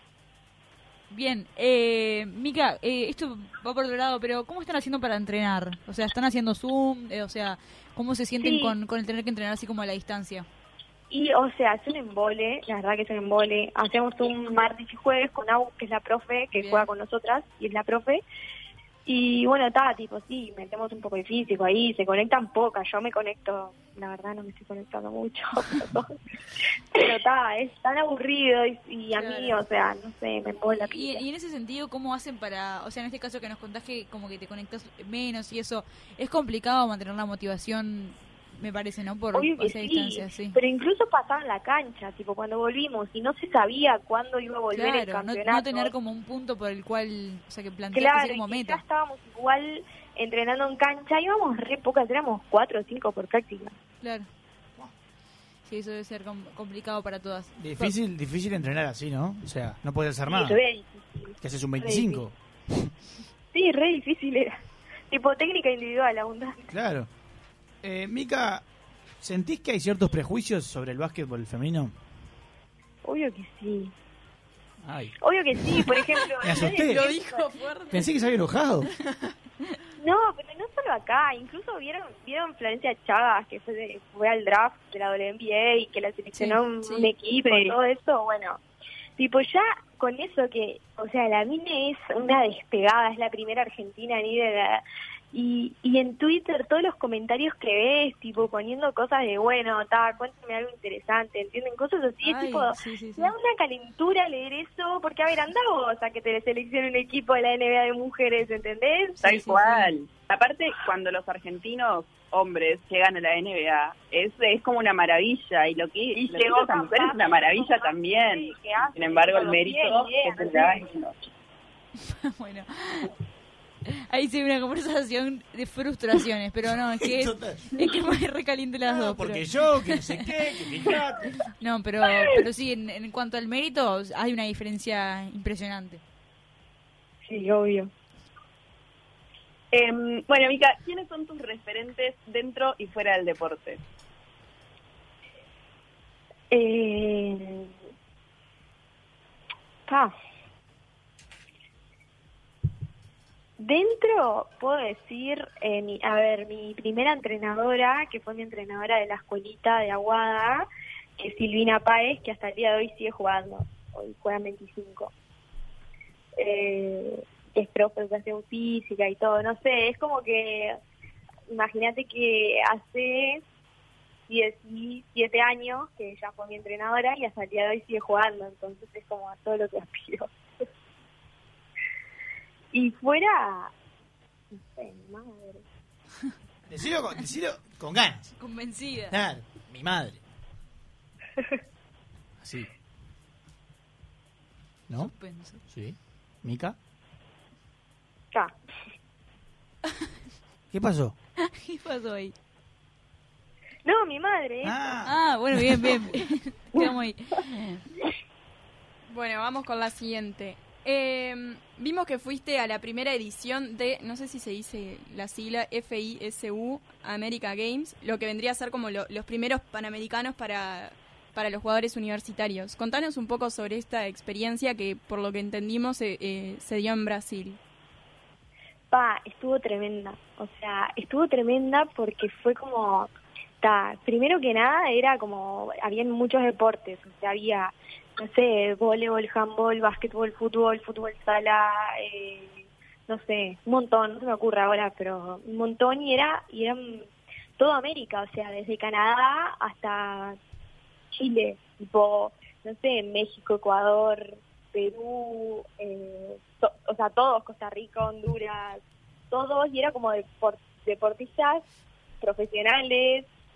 Bien, eh, Mica, eh, esto va por otro lado, pero ¿cómo están haciendo para entrenar? O sea, ¿están haciendo Zoom? Eh, o sea, ¿cómo se sienten Sí. con, con el tener que entrenar así como a la distancia? Y, o sea, es un embole, la verdad que es un embole. Hacemos un martes y jueves con Au, que es la profe, que Bien. juega con nosotras y es la profe. Y bueno, está, tipo, sí, metemos un poco de físico ahí, se conectan pocas, yo me conecto, la verdad no me estoy conectando mucho, perdón. pero está, es tan aburrido y, y a mí, Claro. o sea, no sé, me embola. Y, pila. y en ese sentido, ¿cómo hacen para, o sea, en este caso que nos contás que como que te conectas menos y eso, es complicado mantener la motivación, me parece, ¿no? Por Obvio que esa distancia, sí. Pero incluso pasaba en la cancha, tipo cuando volvimos y no se sabía cuándo iba a volver el Claro, no, campeonato. no tener como un punto por el cual, o sea, que planteaste así Claro, como y meta. ya estábamos igual entrenando en cancha, íbamos re pocas, éramos cuatro o cinco por práctica. Claro. Sí, eso debe ser com- complicado para todas. difícil, difícil entrenar así, ¿no? O sea, no puedes hacer nada. Sí, re difícil. Que haces un 25. Sí, re difícil era. Tipo técnica individual abundante. Claro. Eh, Mica, ¿sentís que hay ciertos prejuicios sobre el básquetbol femenino? Obvio que sí. Ay. Obvio que sí, por ejemplo. Me asusté. Lo dijo fuerte. Pensé que se había enojado. No, pero no solo acá, incluso vieron vieron Florencia Chagas, que fue, de- fue al draft de la WNBA y que la seleccionó Sí, un, sí. un equipo Sí. y todo eso, bueno, tipo ya con eso que, o sea, la Mine es una despegada, es la primera argentina en ir a la- Y, y en Twitter todos los comentarios que ves, tipo poniendo cosas de, bueno, ta, cuéntame algo interesante, ¿entienden? Cosas así, es Ay, tipo, sí, sí, sí. me da una calentura leer eso, porque a ver, anda vos a que te seleccione un equipo de la NBA de mujeres, ¿entendés? Tal sí, sí. cual. Aparte, cuando los argentinos hombres llegan a la NBA, es, es como una maravilla. Y lo que, Y lo que llegó hizo esa mujer capaz, es una maravilla capaz, también. sí, que hace, Sin embargo, el pero mérito bien, es el bien. de bueno. Ahí se ve una conversación de frustraciones, pero no, es que es, Total. es que me recaliente las dos. porque pero- yo, que no sé qué, que fíjate. no, pero, pero sí, en, en cuanto al mérito, hay una diferencia impresionante. Sí, obvio. Em, bueno, Mica, ¿quiénes son tus referentes dentro y fuera del deporte? Eh... pa. Dentro puedo decir, eh, mi- a ver, mi primera entrenadora, que fue mi entrenadora de la escuelita de Aguada, que es Silvina Páez, que hasta el día de hoy sigue jugando, hoy juega en 25. Eh, que es profe de educación física y todo, no sé, es como que, imagínate que hace 17 años que ella fue mi entrenadora y hasta el día de hoy sigue jugando, entonces es como a todo lo que aspiro. Y fuera. No sé, mi madre. Decilo con, decilo con ganas. Convencida. Claro, mi madre. Así. ¿No? Suspenso. Sí. ¿Mica? Ya. ¿Qué pasó? ¿Qué pasó ahí? No, mi madre. Ah, Ah, bueno, bien, bien. bien. Quedamos ahí. Bueno, vamos con la siguiente. Eh, vimos que fuiste a la primera edición de, no sé si se dice la sigla FISU America Games, lo que vendría a ser como lo- los primeros panamericanos para, para los jugadores universitarios. Contanos un poco sobre esta experiencia que, por lo que entendimos, eh, eh, se dio en Brasil. Pa, estuvo tremenda. O sea, estuvo tremenda porque fue como. ta, primero que nada, era como. Habían muchos deportes. O sea, había, no sé, voleibol, handball, básquetbol, fútbol, fútbol sala. eh, no sé, un montón. No se me ocurre ahora, pero un montón. Y era. Y eran toda América. O sea, desde Canadá hasta Chile. Tipo, no sé, México, Ecuador, Perú, eh, to- o sea, todos, Costa Rica, Honduras, todos, y era como depor- deportistas profesionales,